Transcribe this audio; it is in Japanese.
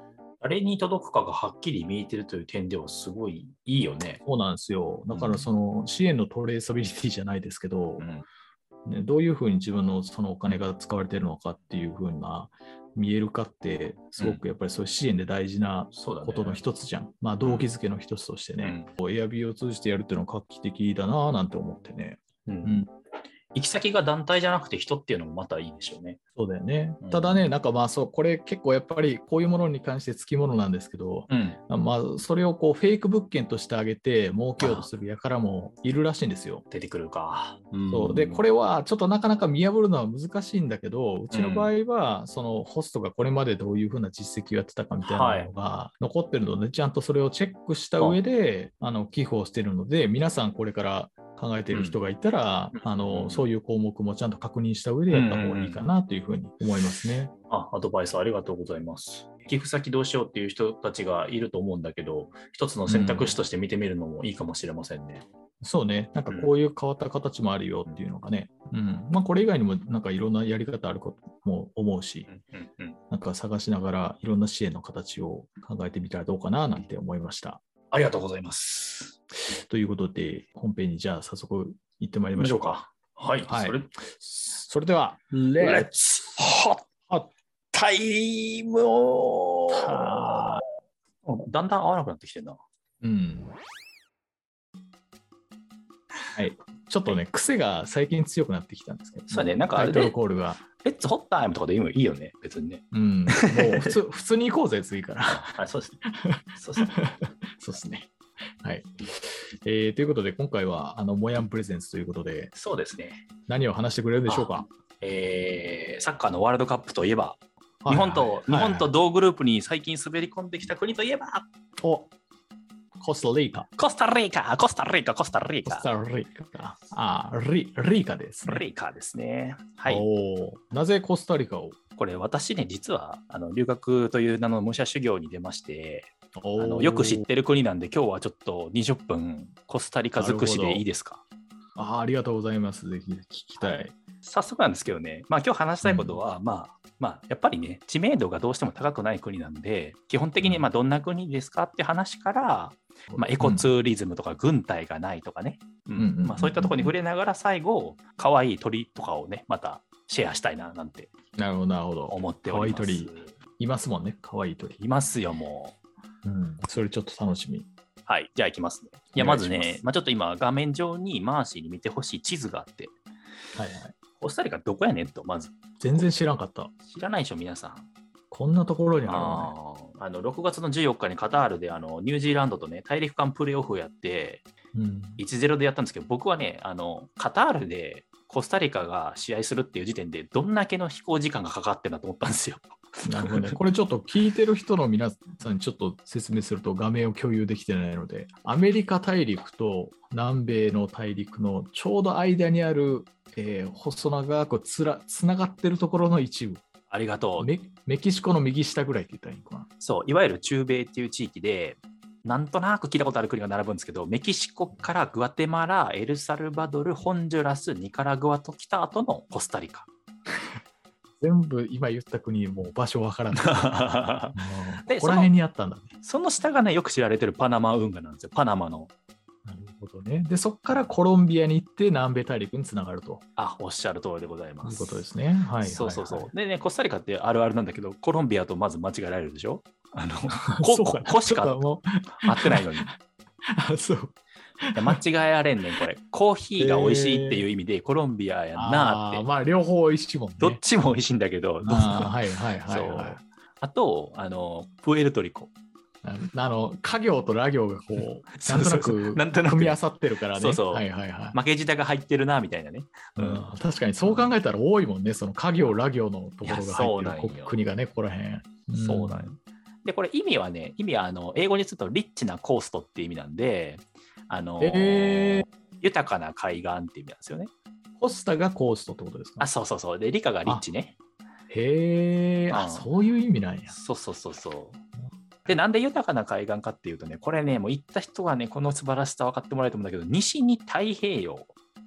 誰に届くかがはっきり見えてるという点ではすごいいいよね。そうなんですよ。だからその支援のトレーサビリティじゃないですけどう、んね、どういうふうに自分のそのお金が使われてるのかっていうふうな見える化って、すごくやっぱりそういう支援で大事なそうだね。ことの一つじゃん。まあ動機づけの一つとしてね、こうエアビーを通じてやるっていうのは画期的だなぁなんて思ってね。うんうんうん行き先が団体じゃなくて人っていうのもまたいいでしょうね。そうだよねうん。ただね、なんかまあそう、これ結構やっぱりこういうものに関してつきものなんですけど、うん、まあ、それをこうフェイク物件としてあげて儲けようとする輩もいるらしいんですよ。出てくるか。そうでこれはちょっとなかなか見破るのは難しいんだけどうちの場合はそのホストがこれまでどういうふうな実績をやってたかみたいなのが残ってるのでちゃんとそれをチェックした上であの寄付をしてるので皆さんこれから考えてる人がいたらうんあうのんそういう項目もちゃんと確認した上でやった方がいいかなというふうに思いますね。あ、アドバイスありがとうございます。寄付先どうしようっていう人たちがいると思うんだけど、一つの選択肢として見てみるのもいいかもしれませんね。そうね、なんかこういう変わった形もあるよっていうのがね、うんまあ、これ以外にもなんかいろんなやり方あることも思うし、うんうんうんなんか探しながらいろんな支援の形を考えてみたらどうかななんて思いました。ありがとうございます。ということで、本編にじゃあ早速行ってまいり行きままししょょううか。か。はい。はいそれそれでは、レッツツホッタイムだんだん合わなくなってきてんな。うん。はい。ちょっとね、癖が最近強くなってきたんですけど、そうだねなんかあタれイねトルコールが。レッツホッタイムとかでいいよね、別にね。うん。もう普通、普通に行こうぜ、次から。はい、そうですね。そうですね。そうですね。はい。えーということで、今回は、あの、モヤンプレゼンツということで、そうですね。何を話してくれるでしょうか。えーサッカーのワールドカップといえば、はい日本と、日はい本と同グループに最近滑り込んできた国といえば、おコスタリカ、コスタリカ、コスタリカ、コスタリコカス。タリカ、あリリカです、ね。リカですね。はい。おーなぜコスタリカをこれ私ね、実はあの留学という名の武者修行に出まして、あおのーよく知ってる国なんで、今日はちょっと20分コスタリカ尽くしでいいですか。あーありがとうございます。ぜひ聞きたい。早速なんですけどね、まあ今日話したいことは、まあ、まあ、やっぱりね、知名度がどうしても高くない国なんで、基本的にまあどんな国ですかって話から、まあ、エコツーリズムとか軍隊がないとかね、うんうんうんうんまあ、そういったところに触れながら最後、可愛い鳥とかをね、またシェアしたいななんてうんなるほど、なるほど。思っております。可愛いいますもんね、可愛い鳥。いますよ、もう。うん、それちょっと楽しみ。はい、じゃあ行きますね。いや、おま願いずしますね、まあ、ちょっと今、画面上にマーシーに見てほしい地図があって、はいはい。コスタリカどこやねんと、まず。全然知らんかった。知らないでしょ、皆さん。こんなところにあるのね。あーあの6月の14日にカタールであのニュージーランドとね、大陸間プレーオフをやって、うん、 1-0でやったんですけど、僕はね、あのカタールでコスタリカが試合するっていう時点で、どんだけの飛行時間がかかってんだと思ったんですよ。なるほどね。これちょっと聞いてる人の皆さんにちょっと説明すると画面を共有できてないので、アメリカ大陸と南米の大陸のちょうど間にある、えー細長くつらつながってるところの一部。 ありがとう。メメキシコの右下ぐらいって言ったらいいのかな。そう、いわゆる中米っていう地域で、なんとなく聞いたことある国が並ぶんですけど、メキシコからグアテマラ、エルサルバドル、ホンジュラス、ニカラグアと来た後のコスタリ カ。全部今言った国、もう場所わからない。あー でここら辺にあったんだね。その下がね、よく知られてるパナマ運河なんですよ、パナマの。なるほどね。で、そこからコロンビアに行って南米大陸につながるとあ、おっしゃる通りでございまいす。うことですね。はい。そうそうそう。 はいはいでね、コスタリカってあるあるなんだけど、コロンビアとまず間違えられるでしょあ の、そこうかここしちょかっともう合ってないのに。いあそう。や間違えられんねん、これ。コーヒーが美味しいっていう意味で、コロンビアやなーってあー。まあ、両方美味しいもんね。どっちも美味しいんだけど、どうあーはいはいはい、そはうあとあの、プエルトリコ。いあ。あの、家業とラ行が こう、そうそうそうななんんとなとくなく組み合わさってるからね。そうそうはいはいはい。負けじたが入ってるなみたいなね。ううんん、確かにそう考えたら多いもんね、その家業、ラ行のところがいやそうなん入っよてるこ国がね、ここら辺。んそうなんよ。で、これ意味はね、意味はあの英語にするとリッチなコーストって意味なんで、あのえ豊かな海岸って意味なんですよね。コスタがコーストってことですかあ、そうそうそう。で、理科がリッチね。へえ、うあ、んそういう意味なんや。そうそうそうそう。で、なんで豊かな海岸かっていうとね、これね、もう行った人はね、この素晴らしさ分かってもらえると思うんだけど、西に太平洋、